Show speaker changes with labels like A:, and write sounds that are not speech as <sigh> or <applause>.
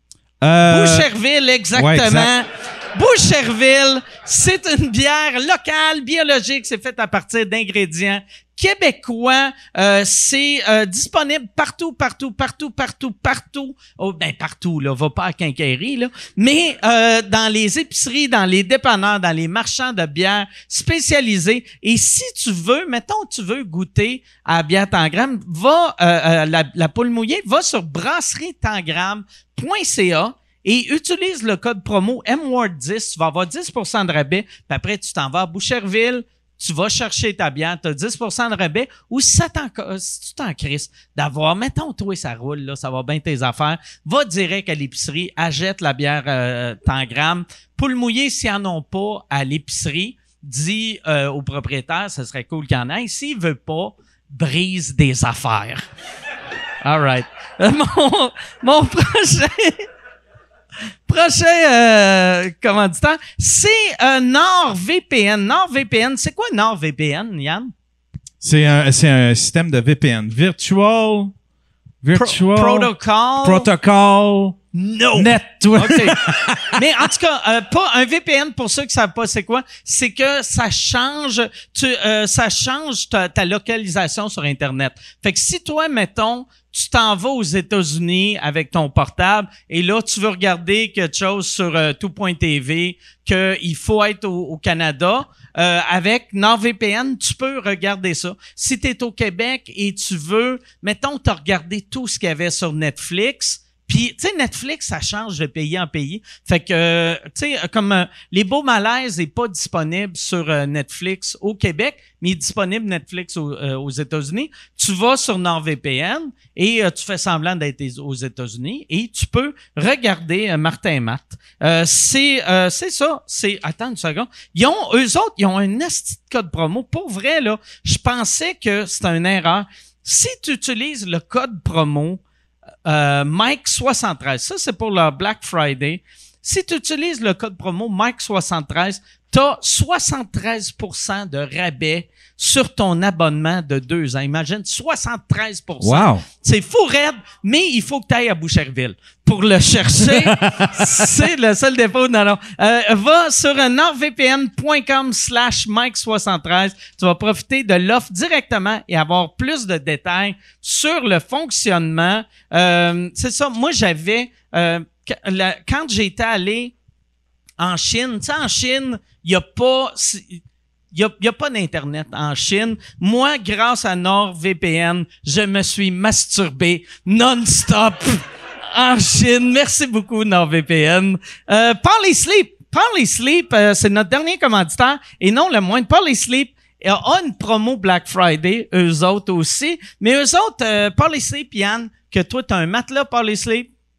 A: Euh,
B: Boucherville, exactement.
A: ouais, exact.
B: Boucherville, c'est une bière locale, biologique, c'est faite à partir d'ingrédients québécois. Euh, c'est euh, disponible partout, partout, partout, partout, partout. Oh, ben partout, là, va pas à Quincaillerie, là. Mais euh, dans les épiceries, dans les dépanneurs, dans les marchands de bière spécialisés. Et si tu veux, mettons, tu veux goûter à la bière Tangram, va, euh, euh, la, la poule mouillée, va sur brasserietangram.ca et utilise le code promo MWORD10. Tu vas avoir 10 de rabais. Puis après, tu t'en vas à Boucherville. Tu vas chercher ta bière, tu as 10 de rabais ou si, ça t'en- euh, si tu t'en crisses d'avoir, mettons, toi, ça roule, là, ça va bien tes affaires, va direct à l'épicerie, achète la bière euh, Tangram. Pour le mouiller, s'ils n'en ont pas à l'épicerie, dis euh, au propriétaire, ce serait cool qu'il y en ait. S'il veut pas, brise des affaires. All right. Euh, mon, mon <laughs> prochain prochain euh, commanditaire, c'est euh, NordVPN. NordVPN, c'est quoi NordVPN, Yann?
A: C'est un, c'est un système de VPN. Virtual.
B: Pro-
A: Virtual.
B: protocol?
A: Protocol.
B: no!
A: Network.
B: OK. Mais en tout cas, euh, pas un VPN pour ceux qui savent pas c'est quoi, c'est que ça change tu euh, ça change ta, ta localisation sur internet. Fait que si toi mettons tu t'en vas aux États-Unis avec ton portable et là tu veux regarder quelque chose sur euh, tout.tv que il faut être au, au Canada euh, avec NordVPN, tu peux regarder ça. Si tu es au Québec et tu veux, mettons, tu as regardé tout ce qu'il y avait sur Netflix, puis, tu sais, Netflix, ça change de pays en pays. Fait que, euh, tu sais, comme euh, Les Beaux Malaises n'est pas disponible sur euh, Netflix au Québec, mais il est disponible Netflix au- euh, aux États-Unis. Tu vas sur NordVPN et euh, tu fais semblant d'être aux États-Unis et tu peux regarder euh, Martin et Matt. Euh, c'est, euh, c'est ça. C'est, attends une seconde. Ils ont, eux autres, ils ont un esti de code promo. Pour vrai, là, je pensais que c'était une erreur. Si tu utilises le code promo, euh, Mike73. Ça, c'est pour le Black Friday. Si tu utilises le code promo Mike73, tu as 73 de rabais sur ton abonnement de deux ans. Imagine, 73
A: <laughs> Wow.
B: c'est fou raide, mais il faut que tu ailles à Boucherville. Pour le chercher, c'est le seul défaut. Non, non. Euh, va sur nordvpn.com slash mike73. Tu vas profiter de l'offre directement et avoir plus de détails sur le fonctionnement. Euh, c'est ça. Moi, j'avais... euh, qu- la- quand j'étais allé en Chine, tu sais, en Chine, il n'y a pas... si- il n'y a, y a pas d'Internet en Chine. Moi, grâce à NordVPN, je me suis masturbé non-stop <laughs> en Chine. Merci beaucoup, NordVPN. Euh, Parley Sleep. Parley Sleep, euh, c'est notre dernier commanditaire et non le moindre. Parley Sleep a une promo Black Friday, eux autres aussi. Mais eux autres, euh, Parley Sleep, Yann, que toi, t'as un matelas Parley Sleep,